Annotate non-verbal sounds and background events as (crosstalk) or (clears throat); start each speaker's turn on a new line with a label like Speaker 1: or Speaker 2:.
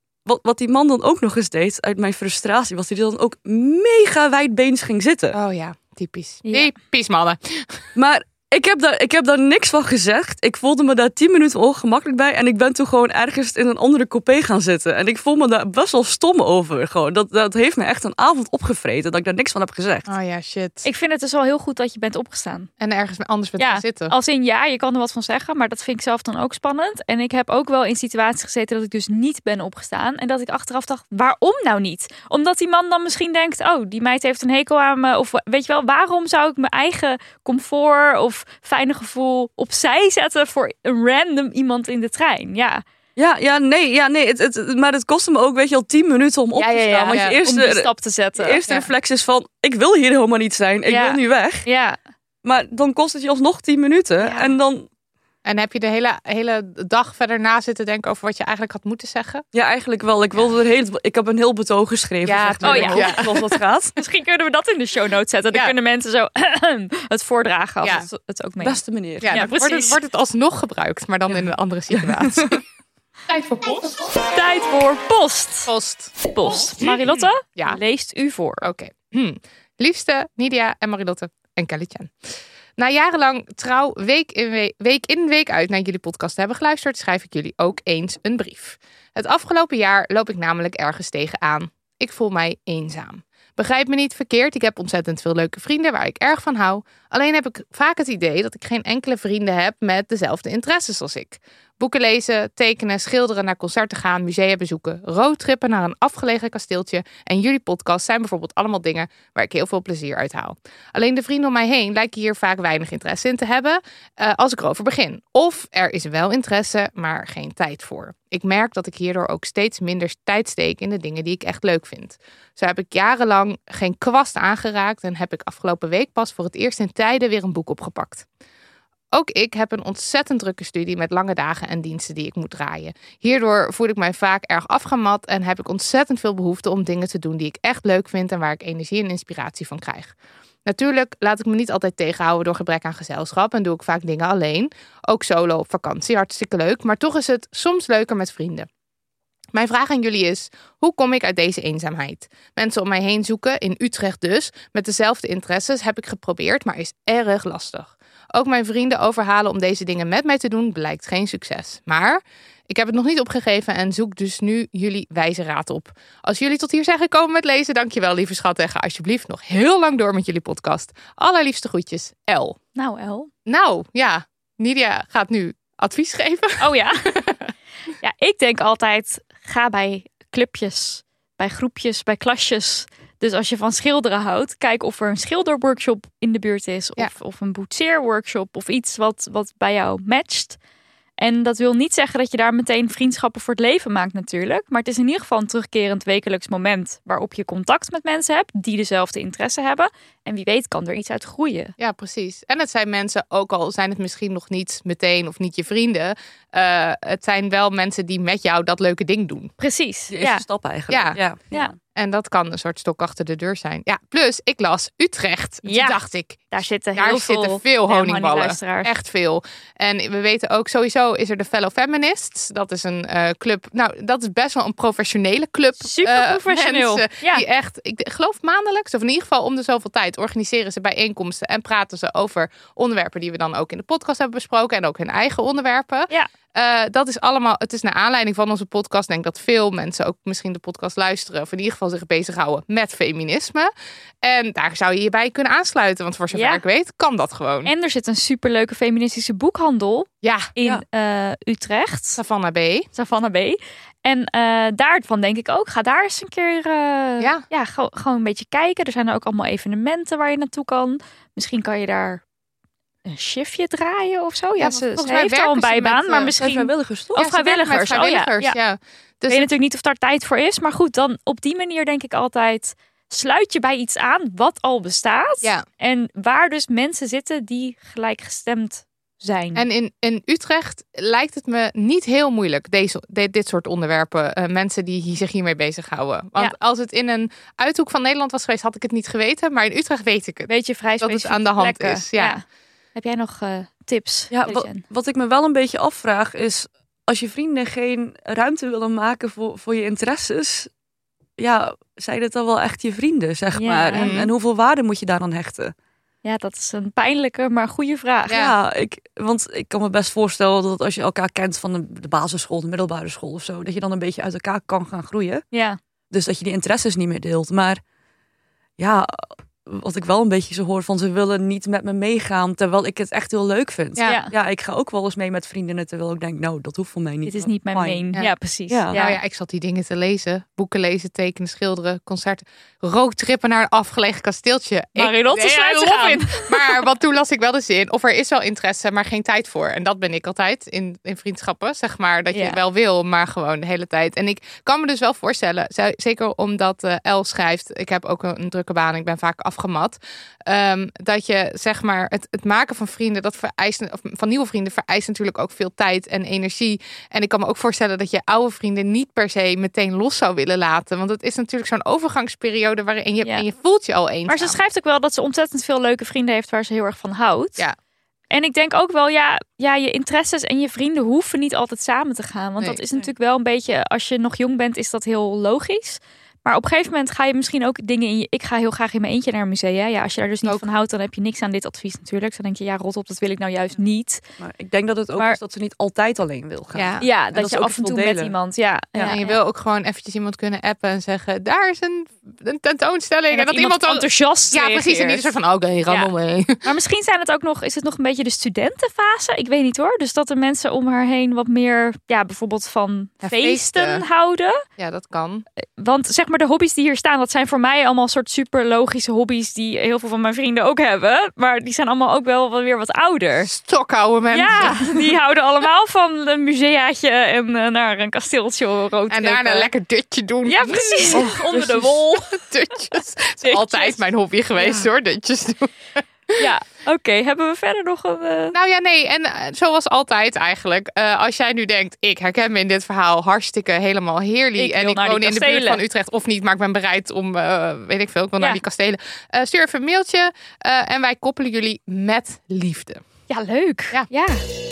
Speaker 1: wat, wat die man dan ook nog eens deed, uit mijn frustratie, was dat hij dan ook mega wijdbeens ging zitten.
Speaker 2: Oh ja, typisch.
Speaker 3: Ja.
Speaker 2: Typisch mannen.
Speaker 1: Maar ik heb, daar, ik heb daar niks van gezegd. Ik voelde me daar tien minuten ongemakkelijk bij. En ik ben toen gewoon ergens in een andere coupé gaan zitten. En ik voel me daar best wel stom over. Gewoon. Dat, dat heeft me echt een avond opgevreten dat ik daar niks van heb gezegd.
Speaker 3: Ah.
Speaker 2: Oh ja, shit.
Speaker 3: Ik vind het dus wel heel goed dat je bent opgestaan.
Speaker 2: En ergens anders bent
Speaker 3: Ja.
Speaker 2: gaan zitten.
Speaker 3: Als in ja, je kan er wat van zeggen, maar dat vind ik zelf dan ook spannend. En ik heb ook wel in situaties gezeten dat ik dus niet ben opgestaan. En dat ik achteraf dacht, waarom nou niet? Omdat die man dan misschien denkt, oh, die meid heeft een hekel aan me. Of weet je wel, waarom zou ik mijn eigen comfort of fijne gevoel opzij zetten voor een random iemand in de trein? Ja,
Speaker 1: Ja, ja, nee. Ja, nee het, het- het- maar het kostte me ook weet je, al tien minuten om op
Speaker 3: Ja,
Speaker 1: te
Speaker 3: ja,
Speaker 1: staan.
Speaker 3: ja.
Speaker 1: Want
Speaker 2: Ja.
Speaker 1: je
Speaker 3: om die
Speaker 1: eerste,
Speaker 3: stap te
Speaker 1: je
Speaker 3: zetten.
Speaker 1: eerste
Speaker 2: Ja.
Speaker 1: reflex is van... Ik wil hier helemaal niet zijn. Ik
Speaker 3: Ja.
Speaker 1: wil nu weg.
Speaker 3: Ja,
Speaker 1: Maar dan kost het je alsnog tien minuten.
Speaker 3: Ja.
Speaker 1: En dan...
Speaker 2: En heb je de hele, hele dag verder na zitten denken over wat je eigenlijk had moeten zeggen?
Speaker 1: Ja, eigenlijk wel. Ik, wilde er heel, ik heb een heel betoog geschreven.
Speaker 2: Ja,
Speaker 1: zeg maar,
Speaker 3: oh ja.
Speaker 1: over Zoals dat gaat.
Speaker 3: (laughs) misschien kunnen we dat in de show notes zetten. Dan
Speaker 2: Ja.
Speaker 3: kunnen mensen zo (clears throat) het voordragen als
Speaker 2: Ja.
Speaker 3: het, het ook mee.
Speaker 1: Beste manier.
Speaker 2: Ja, dan Wordt het,
Speaker 3: precies.
Speaker 2: wordt het alsnog gebruikt, maar dan in een andere situatie. Tijd voor post.
Speaker 3: Tijd voor post.
Speaker 2: Post.
Speaker 3: Post. Marilotte,
Speaker 2: Ja.
Speaker 3: leest u voor.
Speaker 2: Oké. Hm. Liefste Nidia en Marilotte en Kelly-chan. Na jarenlang trouw week in week, week in week uit naar jullie podcast te hebben geluisterd, schrijf ik jullie ook eens een brief. Het afgelopen jaar loop ik namelijk ergens tegenaan. Ik voel mij eenzaam. Begrijp me niet verkeerd, ik heb ontzettend veel leuke vrienden waar ik erg van hou. Alleen heb ik vaak het idee dat ik geen enkele vrienden heb met dezelfde interesses als ik. Boeken lezen, tekenen, schilderen, naar concerten gaan, musea bezoeken, roadtrippen naar een afgelegen kasteeltje. En jullie podcast zijn bijvoorbeeld allemaal dingen waar ik heel veel plezier uit haal. Alleen de vrienden om mij heen lijken hier vaak weinig interesse in te hebben eh, als ik erover begin. Of er is wel interesse, maar geen tijd voor. Ik merk dat ik hierdoor ook steeds minder tijd steek in de dingen die ik echt leuk vind. Zo heb ik jarenlang geen kwast aangeraakt en heb ik afgelopen week pas voor het eerst in tijden weer een boek opgepakt. Ook ik heb een ontzettend drukke studie met lange dagen en diensten die ik moet draaien. Hierdoor voel ik mij vaak erg afgemat en heb ik ontzettend veel behoefte om dingen te doen die ik echt leuk vind en waar ik energie en inspiratie van krijg. Natuurlijk laat ik me niet altijd tegenhouden door gebrek aan gezelschap en doe ik vaak dingen alleen. Ook solo op vakantie, hartstikke leuk, maar toch is het soms leuker met vrienden. Mijn vraag aan jullie is: hoe kom ik uit deze eenzaamheid? Mensen om mij heen zoeken, in Utrecht dus, met dezelfde interesses heb ik geprobeerd, maar is erg lastig. Ook mijn vrienden overhalen om deze dingen met mij te doen blijkt geen succes. Maar ik heb het nog niet opgegeven en zoek dus nu jullie wijze raad op. Als jullie tot hier zijn gekomen met lezen, dankjewel lieve schat. En ga alsjeblieft nog heel lang door met jullie podcast. Allerliefste groetjes, L.
Speaker 3: Nou, El.
Speaker 2: Nou ja, Nidia gaat nu advies geven. (laughs)
Speaker 3: Oh ja. (laughs) ja, ik denk altijd, ga bij clubjes, bij groepjes, bij klasjes. Dus als je van schilderen houdt, kijk of er een schilderworkshop in de buurt is.
Speaker 2: Ja.
Speaker 3: Of, of een boetseerworkshop of iets wat, wat bij jou matcht. En dat wil niet zeggen dat je daar meteen vriendschappen voor het leven maakt natuurlijk. Maar het is in ieder geval een terugkerend wekelijks moment waarop je contact met mensen hebt die dezelfde interesse hebben. En wie weet kan er iets uit groeien.
Speaker 2: Ja, precies. En het zijn mensen, ook al zijn het misschien nog niet meteen of niet je vrienden, eh, het zijn wel mensen die met jou dat leuke ding doen.
Speaker 3: Precies.
Speaker 1: Die eerste
Speaker 3: Ja.
Speaker 1: stap eigenlijk.
Speaker 2: Ja.
Speaker 1: ja.
Speaker 3: Ja.
Speaker 2: En dat kan een soort stok achter de deur zijn. Ja, plus ik las Utrecht. En
Speaker 3: Ja.
Speaker 2: Toen dacht ik,
Speaker 3: Daar zitten heel
Speaker 2: daar
Speaker 3: veel,
Speaker 2: zitten veel honingballen.
Speaker 3: luisteraars.
Speaker 2: Echt veel. En we weten ook sowieso is er de Fellow Feminists. Dat is een eh, club. Nou, dat is best wel een professionele club.
Speaker 3: Super professioneel.
Speaker 2: Eh, mensen
Speaker 3: Ja.
Speaker 2: Die echt, ik geloof maandelijks, of in ieder geval om de zoveel tijd, organiseren ze bijeenkomsten en praten ze over onderwerpen die we dan ook in de podcast hebben besproken. En ook hun eigen onderwerpen.
Speaker 3: Ja.
Speaker 2: Eh, dat is allemaal, het is naar aanleiding van onze podcast. Ik denk dat veel mensen ook misschien de podcast luisteren. Of in ieder geval zich bezighouden met feminisme. En daar zou je je bij kunnen aansluiten. Want voor zover
Speaker 3: Ja.
Speaker 2: ik weet, kan dat gewoon.
Speaker 3: En er zit een superleuke feministische boekhandel
Speaker 2: Ja,
Speaker 3: in eh, Utrecht,
Speaker 2: Savannah B.
Speaker 3: Savannah B. En eh, daarvan denk ik ook, ga daar eens een keer eh,
Speaker 2: Ja.
Speaker 3: ja, go- gewoon een beetje kijken. Er zijn er ook allemaal evenementen waar je naartoe kan. Misschien kan je daar een shiftje draaien of zo. Ja,
Speaker 2: want
Speaker 3: ze,
Speaker 2: volgens
Speaker 3: ze
Speaker 2: mij
Speaker 3: heeft al
Speaker 2: werken
Speaker 3: een
Speaker 2: ze met,
Speaker 3: bijbaan,
Speaker 2: eh,
Speaker 3: maar
Speaker 1: Zijn
Speaker 3: misschien...
Speaker 1: vrijwilligers toch?
Speaker 3: Of
Speaker 2: Ja, ze werken met
Speaker 3: vrijwilligers, oh ja,
Speaker 2: vrijwilligers,
Speaker 3: ja.
Speaker 2: ja. Dus
Speaker 3: Ik weet natuurlijk niet of daar tijd voor is. Maar goed, dan op die manier denk ik altijd... sluit je bij iets aan wat al bestaat.
Speaker 2: Ja.
Speaker 3: En waar dus mensen zitten die gelijkgestemd zijn.
Speaker 2: En in, in Utrecht lijkt het me niet heel moeilijk, deze, de- dit soort onderwerpen. eh, mensen die hier- zich hiermee bezighouden. Want
Speaker 3: Ja.
Speaker 2: als het in een uithoek van Nederland was geweest, had ik het niet geweten. Maar in Utrecht weet ik het.
Speaker 3: beetje vrij
Speaker 2: Dat het
Speaker 3: specifieke
Speaker 2: aan de hand
Speaker 3: plekken.
Speaker 2: is, ja.
Speaker 3: Heb jij nog eh, tips?
Speaker 1: Ja, wa-
Speaker 3: Lucien?
Speaker 1: wat ik me wel een beetje afvraag is... als je vrienden geen ruimte willen maken voor, voor je interesses... ja, zijn het dan wel echt je vrienden, zeg
Speaker 3: Ja.
Speaker 1: maar? En,
Speaker 2: Mhm.
Speaker 1: en hoeveel waarde moet je daar dan hechten?
Speaker 3: ja, dat is een pijnlijke, maar goede vraag.
Speaker 2: Ja.
Speaker 1: Ja, ik, want ik kan me best voorstellen dat als je elkaar kent van de, de basisschool... de middelbare school of zo... dat je dan een beetje uit elkaar kan gaan groeien.
Speaker 3: Ja,
Speaker 1: Dus dat je die interesses niet meer deelt. Maar ja, wat ik wel een beetje zo hoor van... ze willen niet met me meegaan, terwijl ik het echt heel leuk vind.
Speaker 3: ja.
Speaker 2: Ja.
Speaker 1: Ja, ik ga ook wel eens mee met vriendinnen, terwijl ik denk, nou, dat hoeft voor mij niet.
Speaker 3: dit is niet mijn
Speaker 1: Fine.
Speaker 3: main. Ja,
Speaker 2: Ja.
Speaker 3: precies. Ja.
Speaker 1: Ja.
Speaker 2: Nou ja, ik zat die dingen te lezen. Boeken lezen, tekenen, schilderen, concerten. Rooktrippen naar een afgelegen kasteeltje. Ik-
Speaker 3: Marilotte
Speaker 2: Nee,
Speaker 3: sluit
Speaker 2: I
Speaker 3: zich
Speaker 2: love
Speaker 3: aan. (laughs)
Speaker 2: it. Maar wat toen las ik wel de zin. Of er is wel interesse, maar geen tijd voor. En dat ben ik altijd in, in vriendschappen. Zeg maar dat je
Speaker 3: Ja.
Speaker 2: het wel wil, maar gewoon de hele tijd. En ik kan me dus wel voorstellen. ze- Zeker omdat eh, El schrijft. Ik heb ook een, een drukke baan. Ik ben vaak afgemat. ehm, dat je zeg maar het, het maken van vrienden. Dat vereist, of van nieuwe vrienden vereist natuurlijk ook veel tijd en energie. En ik kan me ook voorstellen dat je oude vrienden niet per se meteen los zou willen laten. Want het is natuurlijk zo'n overgangsperiode waarin je,
Speaker 3: Ja.
Speaker 2: en je voelt je al eens.
Speaker 3: Maar ze schrijft ook wel dat ze ontzettend veel leuke vrienden heeft waar ze heel erg van houdt.
Speaker 2: Ja.
Speaker 3: En ik denk ook wel, ja, ja, je interesses en je vrienden hoeven niet altijd samen te gaan. Want
Speaker 2: Nee.
Speaker 3: dat is natuurlijk wel een beetje, als je nog jong bent, is dat heel logisch. Maar op een gegeven moment ga je misschien ook dingen in je... Ik ga heel graag in mijn eentje naar een museum. Ja, als je daar dus niet
Speaker 2: Ook.
Speaker 3: van houdt, dan heb je niks aan dit advies natuurlijk. Dan denk je, ja, rot op, dat wil ik nou juist niet.
Speaker 1: Maar ik denk dat het ook
Speaker 3: Maar-
Speaker 1: is dat ze niet altijd alleen wil gaan.
Speaker 2: Ja.
Speaker 3: Ja, dat,
Speaker 1: dat ze
Speaker 3: je
Speaker 1: ook
Speaker 3: af en
Speaker 1: iets
Speaker 3: toe
Speaker 1: wil
Speaker 3: met
Speaker 1: delen.
Speaker 3: iemand... Ja, ja,
Speaker 2: en je
Speaker 3: ja.
Speaker 2: wil ook gewoon eventjes iemand kunnen appen en zeggen: daar is een, een tentoonstelling.
Speaker 3: En dat, iemand
Speaker 2: dan-
Speaker 3: enthousiast
Speaker 2: Ja, precies. En
Speaker 3: reageert.
Speaker 2: niet zo van: oké, rammel mee. (laughs)
Speaker 3: Maar misschien zijn het ook nog, is het nog een beetje de studentenfase? Ik weet niet hoor. Dus dat de mensen om haar heen wat meer, ja, bijvoorbeeld van
Speaker 2: Ja,
Speaker 3: feesten,
Speaker 2: feesten.
Speaker 3: houden.
Speaker 2: Ja, dat kan.
Speaker 3: Want zeg maar, de hobby's die hier staan, dat zijn voor mij allemaal soort super logische hobby's die heel veel van mijn vrienden ook hebben. Maar die zijn allemaal ook wel wel weer wat ouder.
Speaker 2: Stokhouden mensen.
Speaker 3: Ja, die houden allemaal van een museaatje en eh, naar een Eh, kasteeltje rood.
Speaker 2: En daarna lekker dutje doen. Oh,
Speaker 3: Ja, precies.
Speaker 2: (laughs)
Speaker 3: Onder de
Speaker 1: precies.
Speaker 3: wol.
Speaker 2: Dutjes. Dat is altijd mijn hobby geweest hoor, dutjes doen.
Speaker 3: Ja, oké. Hebben we verder nog een... eh,
Speaker 2: Nou ja, nee. En eh, zoals altijd eigenlijk. eh, als jij nu denkt, ik herken me in dit verhaal hartstikke helemaal heerlijk.
Speaker 3: Ik
Speaker 2: en
Speaker 3: wil
Speaker 2: ik
Speaker 3: naar die
Speaker 2: woon in de buurt
Speaker 3: kastelen.
Speaker 2: van Utrecht of niet. Maar ik ben bereid om, eh, weet ik veel, ik wil naar
Speaker 3: Ja.
Speaker 2: die kastelen. Eh, stuur even een mailtje. eh, en wij koppelen jullie met liefde.
Speaker 3: Ja, leuk.
Speaker 2: Ja.